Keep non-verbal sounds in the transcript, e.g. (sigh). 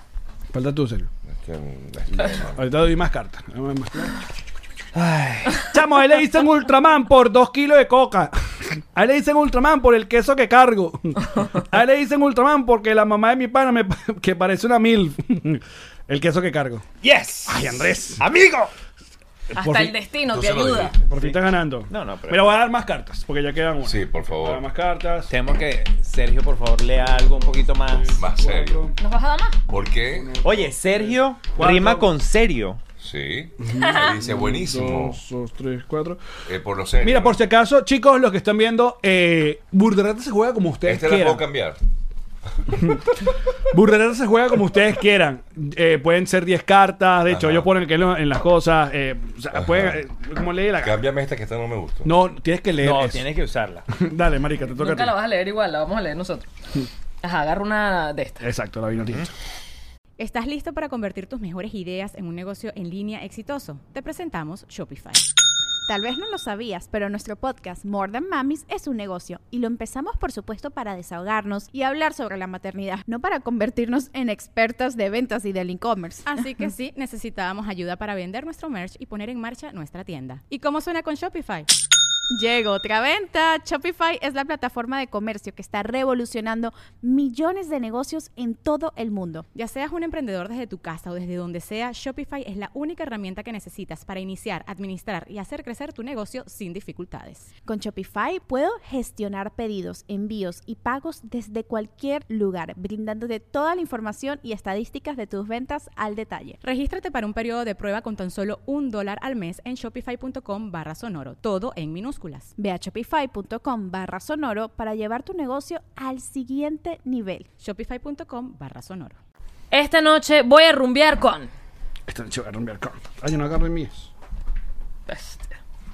(laughs) Falta tú, Sergio. Es que, mm, es que- Ahorita doy más cartas. Dame más cartas. Chamo, a él le dicen Ultraman por dos kilos de coca. A él le dicen Ultraman por el queso que cargo. A él le dicen Ultraman porque la mamá de mi pana me, pa- que parece una mil. El queso que cargo. ¡Yes! Ay, Andrés. ¡Amigo! Por Hasta fin- el destino te se lo ayuda. dije. Por fin estás ganando. No, no, pero- Pero voy a dar más cartas, porque ya quedan una. Sí, por Voy a dar favor. más cartas. Tenemos que. Sergio, por favor, lea algo un poquito más. Más serio. ¿Nos vas a dar más? ¿Por qué? Oye, Sergio Cuatro. rima con serio. Sí. Ahí dice buenísimo. Dos, dos, tres, cuatro. Eh, por lo serio. Mira, ¿no? por si acaso, chicos, los que están viendo, eh, Burderrata se juega como ustedes Este la quieran. puedo cambiar. Burderrata se juega como ustedes quieran. Eh, pueden ser 10 cartas. De hecho, Ajá. ellos ponen el que no- en las cosas. eh, o sea, pueden, eh, como leí la carta. Cámbiame esta que esta no me gusta. No, tienes que leer. No, eso. tienes que usarla. (laughs) Dale, Marica, te toca. a ti. Nunca la vas a leer igual, la vamos a leer nosotros. Ajá, agarra una de estas. Exacto, la vino tinto. ¿Estás listo para convertir tus mejores ideas en un negocio en línea exitoso? Te presentamos Shopify. Tal vez no lo sabías, pero nuestro podcast More Than Mamis es un negocio y lo empezamos por supuesto para desahogarnos y hablar sobre la maternidad, no para convertirnos en expertas de ventas y del e-commerce. Así que sí, necesitábamos ayuda para vender nuestro merch y poner en marcha nuestra tienda. ¿Y cómo suena con Shopify? Llegó otra venta. Shopify es la plataforma de comercio que está revolucionando millones de negocios en todo el mundo. Ya seas un emprendedor desde tu casa o desde donde sea, Shopify es la única herramienta que necesitas para iniciar, administrar y hacer crecer tu negocio sin dificultades. Con Shopify puedo gestionar pedidos, envíos y pagos desde cualquier lugar, brindándote toda la información y estadísticas de tus ventas al detalle. Regístrate para un periodo de prueba con tan solo un dólar al mes en shopify.com barra sonoro, todo en minúsculas. Ve a shopify.com barra sonoro para llevar tu negocio al siguiente nivel. Shopify.com barra sonoro. Esta noche voy a rumbear con. Esta noche voy a romper cartas. Ay, yo no agarré mías.